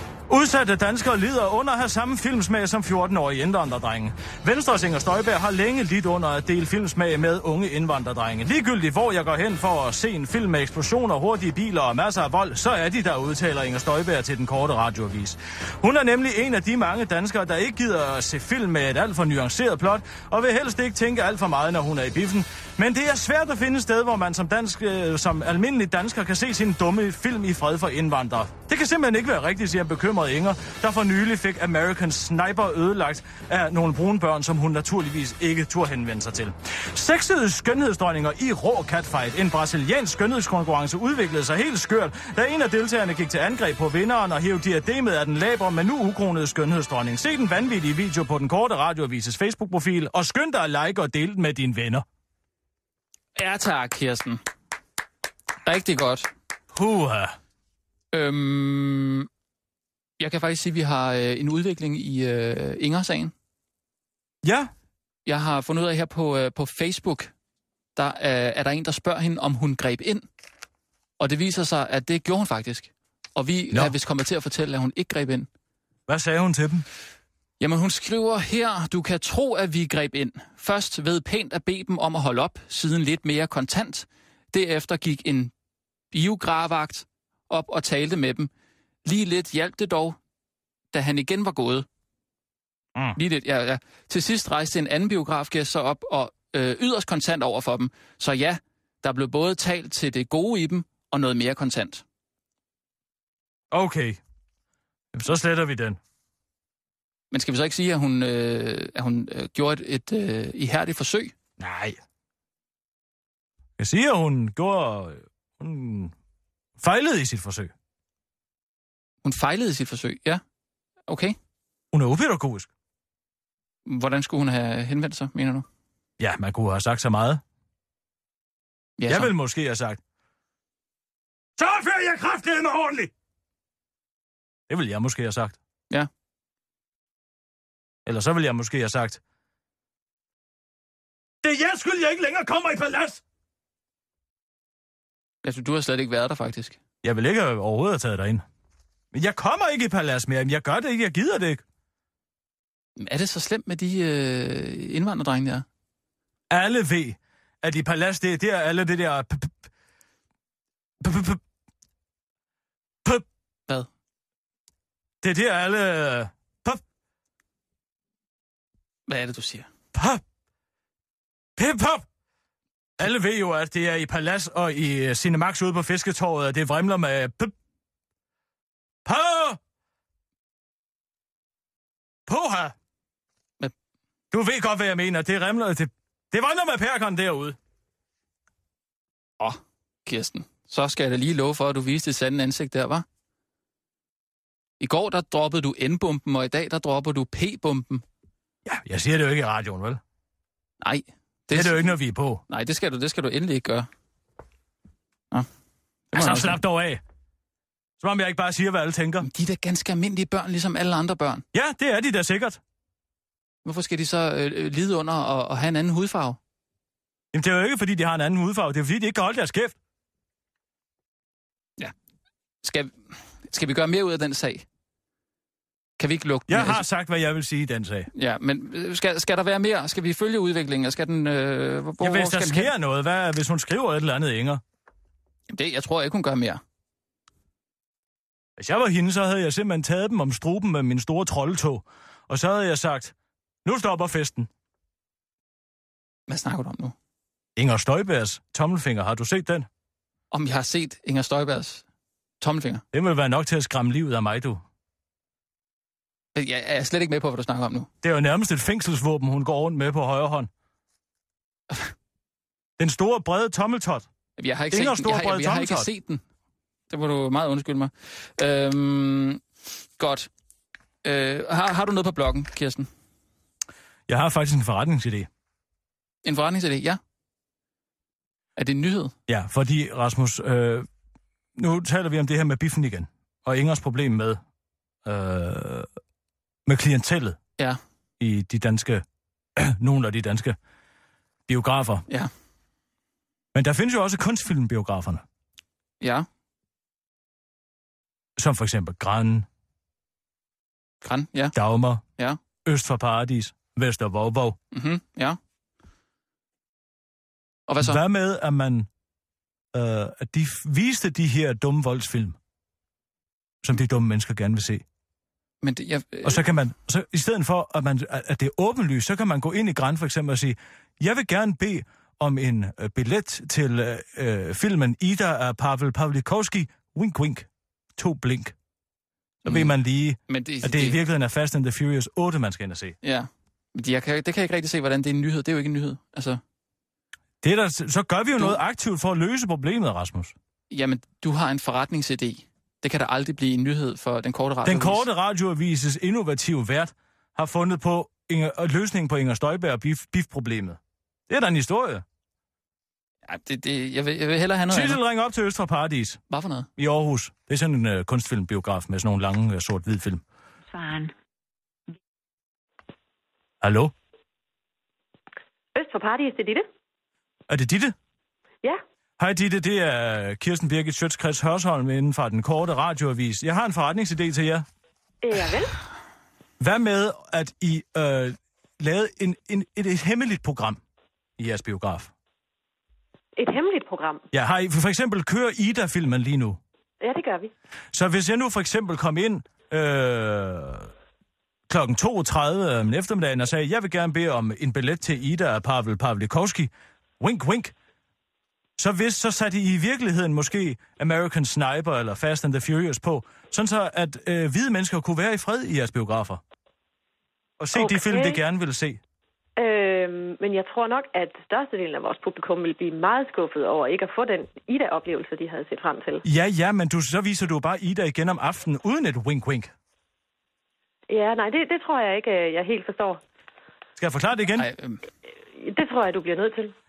Udsatte danskere lider under at have samme filmsmag som 14-årige indvandrerdrenge. Venstres Inger Støjberg har længe lidt under at dele filmsmag med unge indvandrerdrenge. Ligegyldigt hvor jeg går hen for at se en film med eksplosioner, hurtige biler og masser af vold, så er de der, udtaler Inger Støjberg til den korte radioavis. Hun er nemlig en af de mange danskere, der ikke gider at se film med et alt for nuanceret plot, og vil helst ikke tænke alt for meget, når hun er i biffen. Men det er svært at finde et sted, hvor man som, dansk, øh, som almindelig dansker kan se sin dumme film i fred for indvandrere. Det kan simpelthen ikke være rigtigt, siger en bekymret Inger, der for nylig fik American Sniper ødelagt af nogle brune børn, som hun naturligvis ikke turde henvende sig til. Sexede skønhedsdronninger i rå catfight. En brasiliansk skønhedskonkurrence udviklede sig helt skørt, da en af deltagerne gik til angreb på vinderen og hævde diademet af den labre, men nu ukronede skønhedsdronning. Se den vanvittige video på den korte radioavises Facebook-profil, og skynd dig at like og dele den med dine venner. Ja tak, Kirsten. Rigtig godt. Puha. Øhm, jeg kan faktisk sige, at vi har øh, en udvikling i øh, Inger-sagen. Ja, Jeg har fundet ud af her på, øh, på Facebook, der øh, er der en, der spørger hende, om hun greb ind. Og det viser sig, at det gjorde hun faktisk. Og vi Nå. er vist kommet til at fortælle, at hun ikke greb ind. hvad sagde hun til dem? Jamen hun skriver her, du kan tro, at vi greb ind. Først ved pænt at bede dem om at holde op, siden lidt mere kontant. Derefter gik en biogravagt op og talte med dem. Lige lidt hjalp det dog, da han igen var gået. Mm. Lige lidt, ja, ja. Til sidst rejste en anden biografgæst så op og øh, yderst kontant over for dem. Så ja, der blev både talt til det gode i dem og noget mere kontant. Okay. Jamen, så sletter vi den. Men skal vi så ikke sige, at hun, øh, at hun øh, gjorde et, et øh, ihærdigt forsøg? Nej. Jeg siger, hun gjorde... Hun fejlede i sit forsøg. Hun fejlede i sit forsøg, ja. Okay. Hun er upædagogisk. Hvordan skulle hun have henvendt sig, mener du? Ja, man kunne have sagt så meget. Ja, Ja, jeg så- ville måske have sagt... Så opfører jeg kraftedeme mig ordentligt! Det ville jeg måske have sagt. Ja. Eller så ville jeg måske have sagt... Det er jeres skyld, jeg ikke længere kommer i palads! Altså, du har slet ikke været der, faktisk. Jeg vil ikke overhovedet have taget dig ind. Men jeg kommer ikke i palads mere. Jamen, Jeg gør det ikke. Jeg gider det ikke. Men Er det så slemt med de øh, indvandrerdrenge der? alle ved, at i palads, det er der alle det der... p- p- p- p- p- p- Hvad? Det er der alle... p- Hvad er det, du siger? p- Pip-pop! Alle ved jo, at det er i palads og i øh, Cinemax ude på Fisketorvet, at det vrimler med... p- p- Poha! Hvad? Du ved godt, hvad jeg mener. Det remler... Det, det vrimler med perkeren derude. Åh, oh, Kirsten, så skal jeg da lige love for, at du viste et sande ansigt der, var. I går, der droppede du N-bomben, og i dag, der dropper du P-bomben. Ja, jeg siger det jo ikke i radioen, vel? Nej, Det er det jo ikke, når vi er på. Nej, det skal du, det skal du endelig ikke gøre. Nå, det må jeg Altså, nok sige. slap dog af. Som om jeg ikke bare siger, hvad alle tænker. De er da ganske almindelige børn, ligesom alle andre børn. Ja, det er de da sikkert. Hvorfor skal de så øh, øh, lide under og, og have en anden hudfarve? Jamen, det er jo ikke, fordi de har en anden hudfarve. Det er, fordi de ikke kan holde deres kæft. Skal, skal vi gøre mere ud af den sag? kan vi ikke lukke Jeg den? har sagt, hvad jeg vil sige i den sag. Ja, men øh, skal, skal der være mere? Skal vi følge udviklingen? og Skal den, øh, hvor, Ja, hvor hvis der skal den hen? sker noget, hvad, hvis hun skriver et eller andet, Inger? Jamen, Det, jeg tror ikke, hun gør mere. Hvis jeg var hende, så havde jeg simpelthen taget dem om struben med min store troldtog. Og så havde jeg sagt, nu stopper festen. Hvad snakker du om nu? Inger Støjbergs tommelfinger, har du set den? Om jeg har set Inger Støjbergs tommelfinger? Det vil være nok til at skræmme livet af mig, du. Jeg, jeg er slet ikke med på, hvad du snakker om nu. Det er jo nærmest et fængselsvåben, hun går rundt med på højre hånd. Den store, brede tommeltot. Jeg har ikke, Inger set den. Jeg, har, Storbrød jeg, jeg har ikke Tommeltot. set den. Det må du meget undskylde mig. Øhm, godt. Øh, har, har du noget på bloggen, Kirsten? Jeg har faktisk en forretningsidé. En forretningsidé? Ja. Er det en nyhed? Ja, fordi Rasmus, øh, nu taler vi om det her med biffen igen. Og Ingers problem med, øh, med klientellet Ja. i de danske, nogle af de danske biografer. Ja. Men der findes jo også kunstfilmbiograferne, Ja. som for eksempel Gran, Græn? Ja. Dagmar, Ja. Øst for Paradis, Vester Vovvog. Mm-hmm. Ja. Og hvad så? Hvad med, at man øh, at de f- viste de her dumme voldsfilm, som de dumme mennesker gerne vil se? Men det, jeg, øh, Og så kan man, så i stedet for, at, man, at at det er åbenlyst, så kan man gå ind i Grand for eksempel og sige, jeg vil gerne bede om en øh, billet til øh, øh, filmen Ida af Pavel Pavlikovski, wink wink, to blink. Så ved Mm. man lige, men det, at det i virkeligheden er Fast and the Furious 8, man skal ind og se. Ja. Men de- Jeg kan, det kan jeg ikke rigtig se, hvordan det er en nyhed. Det er jo ikke en nyhed. Altså, Det er der, så gør vi jo Du- noget aktivt for at løse problemet, Rasmus. jamen, du har en forretningsidé. Det kan da aldrig blive en nyhed for den korte radio. Den korte radioavises innovative vært har fundet på Inger, løsningen på Inger Støjberg og bif, bifproblemet. Det er da en historie. Ja, det, det, jeg, vil, jeg vil hellere have noget Sissel, andet. ring op til Østre Paradis. Hvad for noget? i Aarhus. Det er sådan en øh, kunstfilmbiograf med sådan nogle lange øh, sort-hvid film. Svaren. Hallo? Øst for Paradis, det er Ditte. Er det Ditte? Ja. Hej Ditte, det er øh, Kirsten Birgit Sjøtskreds Hørsholm inden fra den korte radioavis. Jeg har en forretningsidé til jer. Øh, ja vel. Hvad med, at I øh, lavede en, en, et, et hemmeligt program i jeres biograf? Et hemmeligt program. Ja, har I for eksempel kører Ida-filmen lige nu? Ja, det gør vi. Så hvis jeg nu for eksempel kom ind øh, klokken 32 om eftermiddagen og sagde, jeg vil gerne bede om en billet til Ida af Pavel Pavlikovski, wink, wink, så hvis, så satte I i virkeligheden måske American Sniper eller Fast and the Furious på, sådan så at øh, hvide mennesker kunne være i fred i jeres biografer. Og se okay. de Okay. film, de gerne ville se. Øh, men jeg tror nok, at størstedelen af vores publikum vil blive meget skuffet over ikke at få den Ida-oplevelse, de havde set frem til. Ja, ja, men du, så viser du bare Ida igen om aftenen uden et wink-wink. Ja, nej, det, det tror jeg ikke, øh, jeg helt forstår. Skal jeg forklare det igen? Nej, øh, Det tror jeg, du bliver nødt til.